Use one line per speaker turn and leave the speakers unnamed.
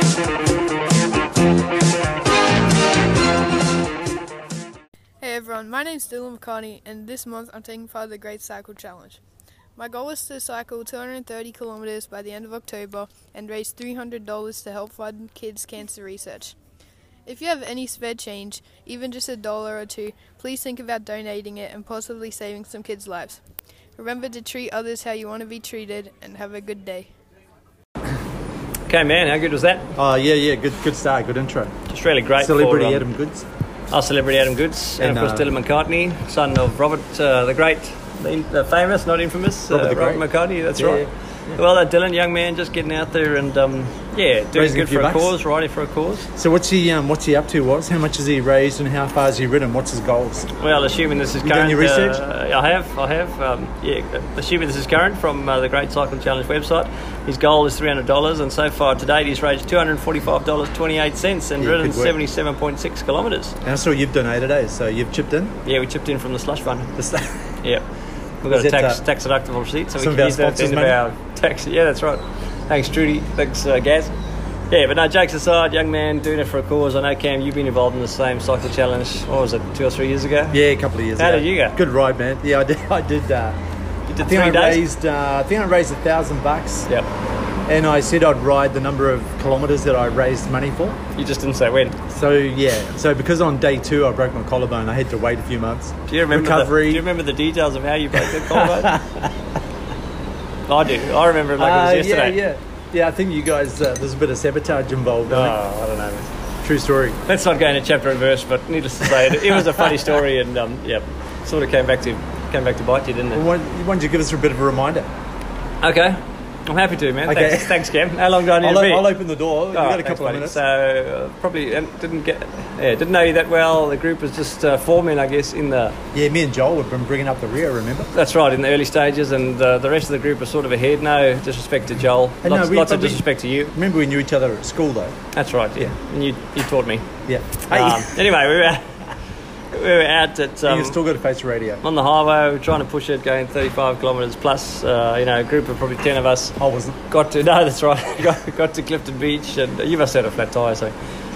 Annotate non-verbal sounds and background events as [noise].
Hey everyone, my name's Dylan McCartney, and this month I'm taking part of the Great Cycle Challenge. My goal is to cycle 230 kilometers by the end of October and raise $300 to help fund kids' cancer research. If you have any spare change, even just a dollar or two, please think about donating it and possibly saving some kids' lives. Remember to treat others how you want to be treated and have a good day.
Okay, man, how good was that?
Oh yeah, yeah, good, good start, good intro.
Just really great.
Celebrity
for, um,
Adam Goods.
Our celebrity Adam Goods, and,
And,
of course
uh,
Dylan McCartney, son of Robert uh, the Great, the, the famous, not infamous, uh,
Robert the
Robert
Great.
McCartney. That's
Yeah,
right.
yeah.
Well, uh, Dylan, young man, just getting out there and um, yeah, doing
Raising a
good
few
for
bucks.
a cause, riding for a cause.
So what's he, um, what's he up to? What's how much has he raised, and how far has he ridden? What's his goals?
Well, assuming this is
You
current,
done your research?
uh, I have, I have. Um, yeah, assuming this is current from uh, the Great Cycling Challenge website, his goal is three hundred dollars, and so far to date, he's raised two hundred forty-five dollars twenty-eight cents and
Yeah,
ridden
good work.
seventy-seven point six kilometres.
And I saw you've donated, eh? So you've chipped in. [laughs]
Yeah, we chipped in from the slush fund.
This-
Yeah. We've got
Is
a
it,
tax,
uh,
tax deductible receipt, so we can
some of our
use that at the
sponsors'
end of
money?
our tax. Yeah, that's right. Thanks, Trudy. Thanks, uh, Gaz. Yeah, but no, jokes aside, young man, doing it for a cause. I know, Cam, you've been involved in the same cycle challenge, what was it, two or three years ago?
yeah, a couple of years.
How
ago.
did you go?
Good ride, man. Yeah, I [laughs] did. I did. Uh,
You
I
did
think
three
I
days?
raised. Uh, I think I raised a thousand bucks.
Yep.
And I said I'd ride the number of kilometres that I raised money for.
You just didn't say when.
So yeah. So because on day two I broke my collarbone, I had to wait a few months.
Do you remember
recovery?
The, do you remember the details of how you broke that collarbone?
[laughs]
I do. I remember it like
Uh,
it was yesterday.
Yeah, yeah, yeah. I think you guys. Uh, there's a bit of sabotage involved.
Oh,
I
I don't know. man.
think. True story.
Let's not go into chapter and verse, but needless to say, it, it was a funny story, and um, yeah, sort of came back to came back to bite you, didn't it?
Well, Why, why don't you give us a bit of a reminder?
Okay. I'm happy to, man.
Okay.
Thanks, thanks, Cam. How long do I need
I'll,
to
o-
be?
I'll open the door. We've
Oh,
got a
thanks,
couple of
buddy.
minutes.
So uh, probably um, didn't get, yeah, didn't know you that well. The group was just uh, forming, I guess, in the
yeah, me and Joel have been bringing up the rear. Remember?
that's right in the early stages, and uh, the rest of the group are sort of ahead. No disrespect to Joel,
And Uh, no,
lots,
we
lots of
probably-
disrespect to you.
Remember we knew each other at school though.
That's right, yeah. And you you taught me.
Yeah.
Um,
Hey,
anyway, we were we were [laughs] out at um,
[laughs] you still got to face the radio.
on the highway, we were trying to push it, going 35 kilometres plus. Uh, you know, a group of probably 10 of us.
I wasn't.
Got to [laughs] no, that's right. Got, got to Clifton Beach, and you must have had a flat tire, so